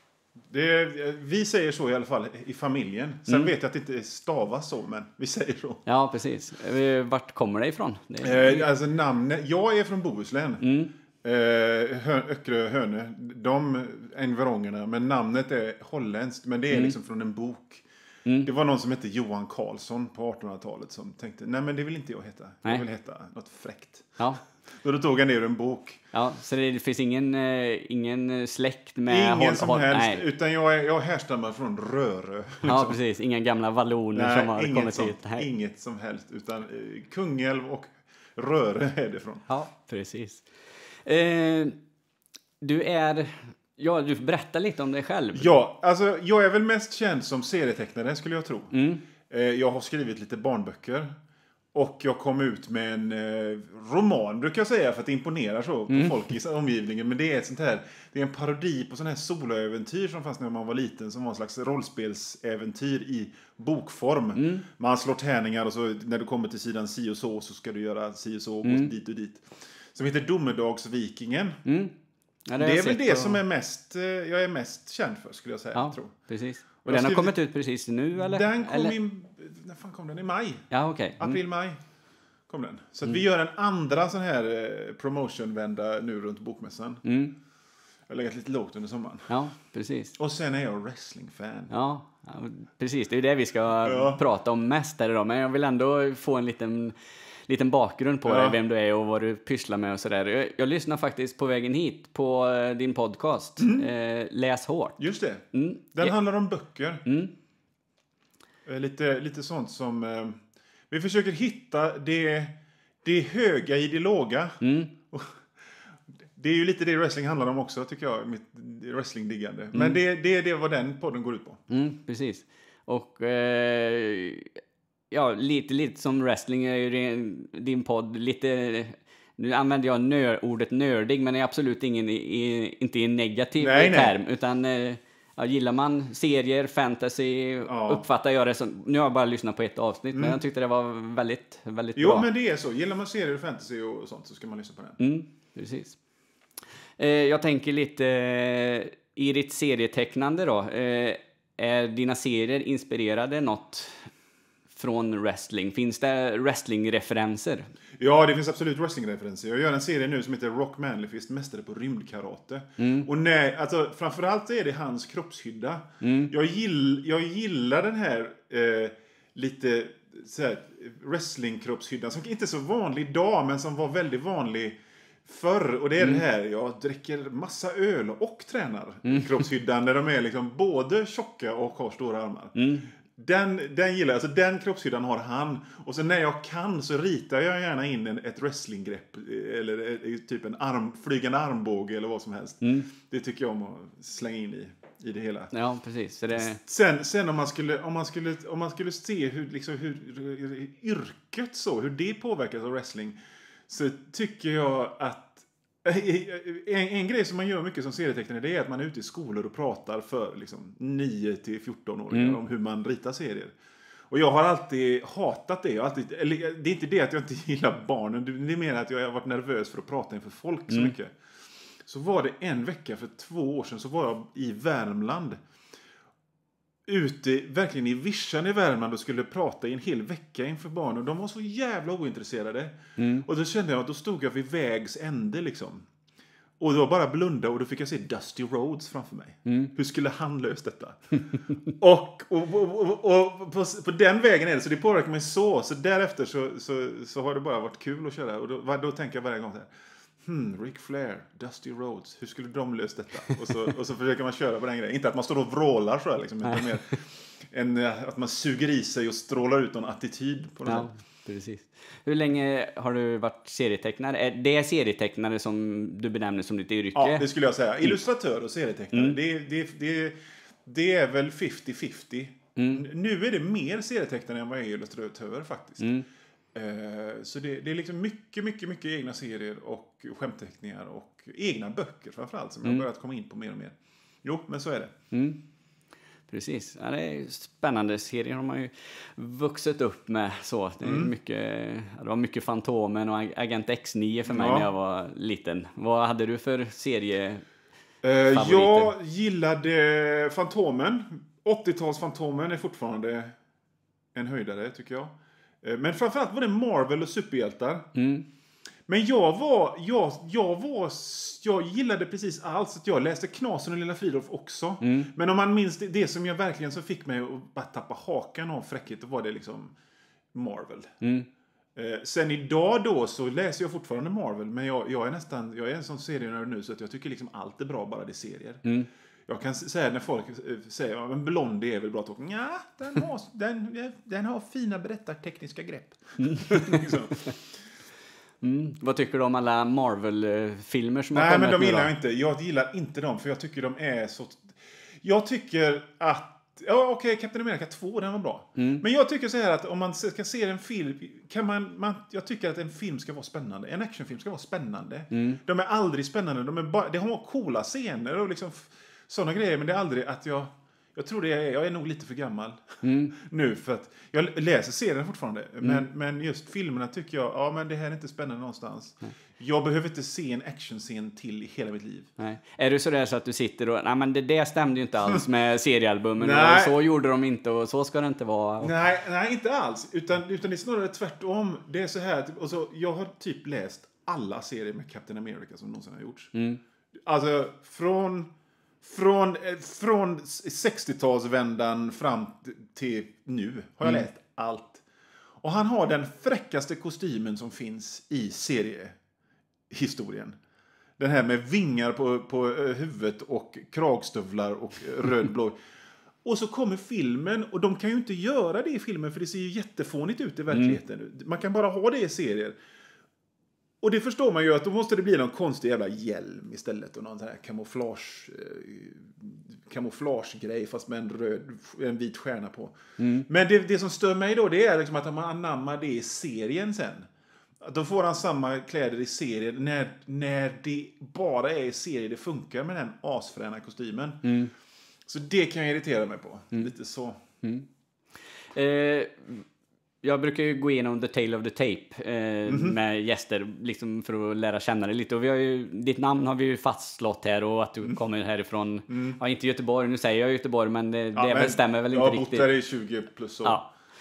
Det, vi säger så i alla fall i familjen. Sen Mm. vet jag att det inte stavas så, men vi säger så. Ja, precis. Eh, Vart kommer det ifrån? Det är... Eh, alltså namnet, jag är från Bohuslän. Mm. Eh, Hö, Öckerö, Hönö, de environgerna. Men namnet är holländskt, men det är liksom från en bok. Mm. Det var någon som hette Johan Karlsson på 1800-talet som tänkte, nej men det vill inte jag heta. Nej. Jag vill heta något fräckt. Ja. Så då tog jag ner en bok. ja, så det finns ingen, eh, ingen släkt med... Ingen håll- som håll- helst, Nej. utan jag, jag härstammar från Rörö. Ja, precis. Inga gamla valloner som har Nej, kommit som, hit. Nej. inget som helst. Utan eh, Kungälv och Röre är det ifrån. Ja, precis. Eh, du är... Ja, du får berätta lite om dig själv. Ja, alltså jag är väl mest känd som serietecknare skulle jag tro. Mm. Eh, jag har skrivit lite barnböcker. Och jag kom ut med en eh, roman brukar jag säga för att det imponerar så på Mm. folk i omgivningen. Men det är ett sånt här, det är en parodi på sådana här soloäventyr som fanns när man var liten. Som var en slags rollspelsäventyr i bokform. Mm. Man slår tärningar och så när du kommer till sidan si och så så ska du göra si och så och Mm. dit och dit. Som heter Domedagsvikingen. Mm. Ja, Det jag är väl det och- som är mest, eh, jag är mest känd för skulle jag säga. Ja, Tror. precis. Och jag den har skrivit- kommit ut precis nu, eller? Den kom eller? i, när fan kom den? I maj? Ja, okej. Mm. April, maj. Kom den. Så att vi gör en andra sån här eh, promotionvända nu runt bokmässan. Mm. Jag har legat lite lågt under sommaren. Ja, precis. Och sen är jag wrestlingfan. Ja, precis. Det är det vi ska Ja. prata om mest här idag. Men jag vill ändå få en liten, liten bakgrund på Ja. dig, vem du är och vad du pysslar med och sådär. Jag, jag lyssnar faktiskt på vägen hit på eh, din podcast, eh, Läs hårt. Just det. Mm. Den Ja. handlar om böcker. Mm. Eh, Lite, lite sånt som... Eh, vi försöker hitta det, det höga i det låga. Mm. Det är ju lite det wrestling handlar om också, tycker jag. Mitt wrestlingdiggande. Mm. Men det, det är det vad den podden går ut på. Mm, precis. Och eh, ja, lite, lite som wrestling är ju din, podd lite... Nu använder jag nör, ordet nördig, men är absolut ingen, i, inte i en negativ Nej, nej. term. Utan eh, ja, gillar man serier, fantasy, Ja. uppfattar jag det som... Nu har jag bara lyssnat på ett avsnitt, men jag tyckte det var väldigt, väldigt Jo, bra. men det är så. Gillar man serier och fantasy och sånt så ska man lyssna på den. Mm, precis. Eh, jag tänker lite eh, i ditt serietecknande då. Eh, är dina serier inspirerade något från wrestling? Finns det wrestlingreferenser? Ja, det finns absolut wrestlingreferenser. Jag gör en serie nu som heter Rock Manlyfist, mästare på rymdkarate. Och nej, alltså framförallt är det hans kroppshydda. Jag, gill, jag gillar den här eh, lite wrestlingkroppshyddan som inte är så vanlig idag, men som var väldigt vanlig förr. Och det är det här, jag dricker massa öl och tränar kroppshyddan när de är liksom både tjocka och har stora armar. Den, den gillar jag. Alltså den kroppshyddan har han. Och så när jag kan så ritar jag gärna in en, ett wrestlinggrepp. eh, Eller eh, typ en arm, flygande armbåge eller vad som helst. Det tycker jag om att slänga in i, i det hela. Ja, precis. Så det, Sen, sen om, man skulle, om, man skulle, om man skulle se hur, liksom, hur, hur yrket så, hur det påverkas av wrestling. Så tycker jag att en, en grej som man gör mycket som serietecknare det är att man är ute i skolor och pratar för liksom, 9 till 14-åringar om hur man ritar serier. Och jag har alltid hatat det. Jag alltid, eller, det är inte det att jag inte gillar barnen. Det är mer att jag har varit nervös för att prata inför folk så mycket. Så var det en vecka för två år sedan så var jag i Värmland ute verkligen i vischan i Värmland och skulle prata i en hel vecka inför barn. Och de var så jävla ointresserade. Och då kände jag att då stod jag vid vägs ände liksom. Och det var bara blunda och då fick jag se Dusty Rhodes framför mig. Hur skulle han löst detta? och och, och, och, och på, på den vägen är det, så det påverkar mig så. Så därefter så, så, så har det bara varit kul att köra. Och då, då tänker jag varje gång så här. Hmm, Ric Flair, Dusty Rhodes, hur skulle de löst detta? Och så, och så försöker man köra på den grejen. Inte att man står och vrålar så här liksom, utan mer en, eh, att man suger i sig och strålar ut någon attityd på något ja, sätt. precis. Hur länge har du varit serietecknare? Är det serietecknare som du benämner som ditt yrke? Ja, det skulle jag säga. Illustratör och serietecknare, det, det, det, det är väl 50-50. Nu är det mer serietecknare än vad jag är illustratör faktiskt. Mm. Eh, Så det, det är liksom mycket, mycket, mycket egna serier och skämtteckningar och egna böcker framförallt som jag har börjat komma in på mer och mer. Jo, men så är det. Mm. Precis. Ja, det är spännande serier har man ju vuxit upp med. Så. Det, är Mm. mycket, det var mycket Fantomen och Agent X9 för mig Ja. när jag var liten. Vad hade du för serie? Eh, jag gillade Fantomen. 80-tals Fantomen är fortfarande en höjdare, tycker jag. Eh, men framförallt var det Marvel och superhjältar. Mm. Men jag var, jag, jag var, jag gillade precis allt. Så att jag läste Knasen och Lilla Fridolf också. Mm. Men om man minns det, det som jag verkligen så fick mig att bara tappa hakan av fräckhet, då var det liksom Marvel. Mm. Eh, sen idag då så läser jag fortfarande Marvel, men jag, jag är nästan, jag är en sån serienörd nu så att jag tycker liksom allt är bra bara det är serier. Mm. Jag kan säga när folk eh, säger ja, men Blondie är väl bra, att ja, den har, den, den har fina berättartekniska grepp. liksom. Mm. Vad tycker du om alla Marvel-filmer som har Nej, kommit men de gillar jag inte. Jag gillar inte dem, för jag tycker de är så... Jag tycker att... Ja, okej, Captain America 2, den var bra. Mm. Men jag tycker så här att om man ska se en film, kan man, man... Jag tycker att en film ska vara spännande. En actionfilm ska vara spännande. Mm. De är aldrig spännande. De är bara, det har coola scener och liksom sådana grejer, men det är aldrig att jag... Jag tror det är, jag är nog lite för gammal Mm. nu för att jag läser serien fortfarande. Men, men just filmerna tycker jag, ja men det här är inte spännande någonstans. Jag behöver inte se en actionscen till i hela mitt liv. Nej. Är du sådär så att du sitter och, nej men det där stämde ju inte alls med seriealbumen och så gjorde de inte och så ska det inte vara. Nej, nej, inte alls. Utan, utan det är snarare tvärtom. Det är så här, typ, och så, jag har typ läst alla serier med Captain America som någonsin har gjorts. Mm. Alltså från, från, eh, från 60-talsvändan fram till nu har jag läst allt. Och han har den fräckaste kostymen som finns i seriehistorien. Den här med vingar på, på eh, huvudet och kragstövlar och eh, röd blå. Och så kommer filmen och de kan ju inte göra det i filmen för det ser ju jättefånigt ut i verkligheten. Man kan bara ha det i serier. Och det förstår man ju att då måste det bli någon konstig jävla hjälm istället och någon sån här kamouflage, eh, kamouflagegrej fast med en, röd, en vit stjärna på. Men det, det som stör mig då det är liksom att man anammar det i serien sen. Att Då får han samma kläder i serien när, när det bara är i serien det funkar med den asfräna kostymen. Så det kan jag irritera mig på. Lite så. Eh, jag brukar ju gå igenom the tale of the tape eh, Mhm. med gäster liksom för att lära känna dig lite. Och vi har ju, ditt namn har vi ju fastslått här och att du Mm. kommer härifrån, ja inte Göteborg, nu säger jag Göteborg men det, det men stämmer väl jag inte har bott riktigt. där i 20 plus år. Ja.